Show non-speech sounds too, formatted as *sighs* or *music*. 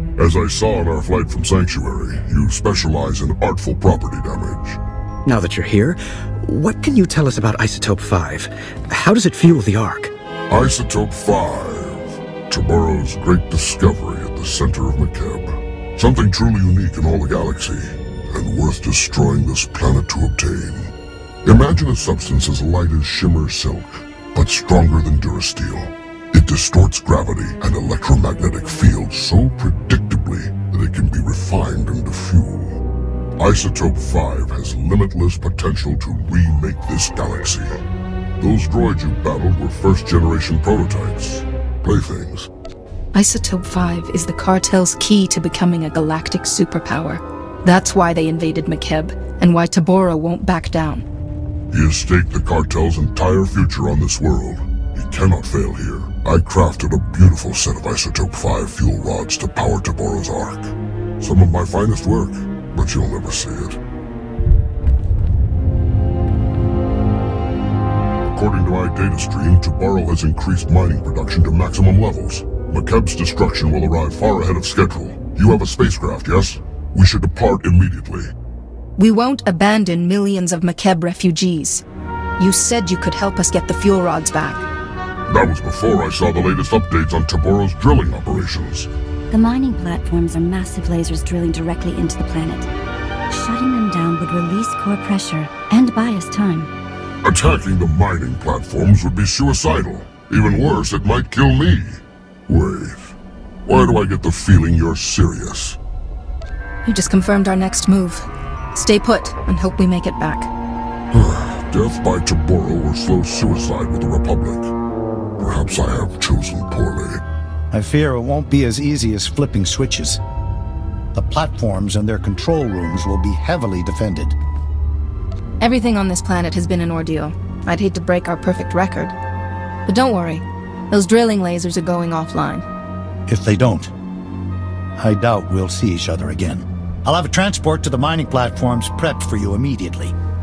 As I saw on our flight from Sanctuary, you specialize in artful property damage. Now that you're here, what can you tell us about Isotope 5? How does it fuel the Ark? Isotope 5. Toborro's great discovery at the center of Makeb. Something truly unique in all the galaxy, and worth destroying this planet to obtain. Imagine a substance as light as shimmer silk, but stronger than Durasteel. It distorts gravity and electromagnetic fields so predictably that it can be refined into fuel. Isotope 5 has limitless potential to remake this galaxy. Those droids you battled were first-generation prototypes. Playthings. Isotope 5 is the cartel's key to becoming a galactic superpower. That's why they invaded Makeb, and why Toborro won't back down. He has staked the cartel's entire future on this world. He cannot fail here. I crafted a beautiful set of Isotope 5 fuel rods to power Toborro's Ark. Some of my finest work, but you'll never see it. According to my data stream, Toborro has increased mining production to maximum levels. Makeb's destruction will arrive far ahead of schedule. You have a spacecraft, yes? We should depart immediately. We won't abandon millions of Makeb refugees. You said you could help us get the fuel rods back. That was before I saw the latest updates on Toborro's drilling operations. The mining platforms are massive lasers drilling directly into the planet. Shutting them down would release core pressure and buy us time. Attacking the mining platforms would be suicidal. Even worse, it might kill me. Wait. Why do I get the feeling you're serious? You just confirmed our next move. Stay put and hope we make it back. *sighs* Death by Toborro or slow suicide with the Republic. Perhaps I have chosen poorly. I fear it won't be as easy as flipping switches. The platforms and their control rooms will be heavily defended. Everything on this planet has been an ordeal. I'd hate to break our perfect record. But don't worry. Those drilling lasers are going offline. If they don't, I doubt we'll see each other again. I'll have a transport to the mining platforms prepped for you immediately.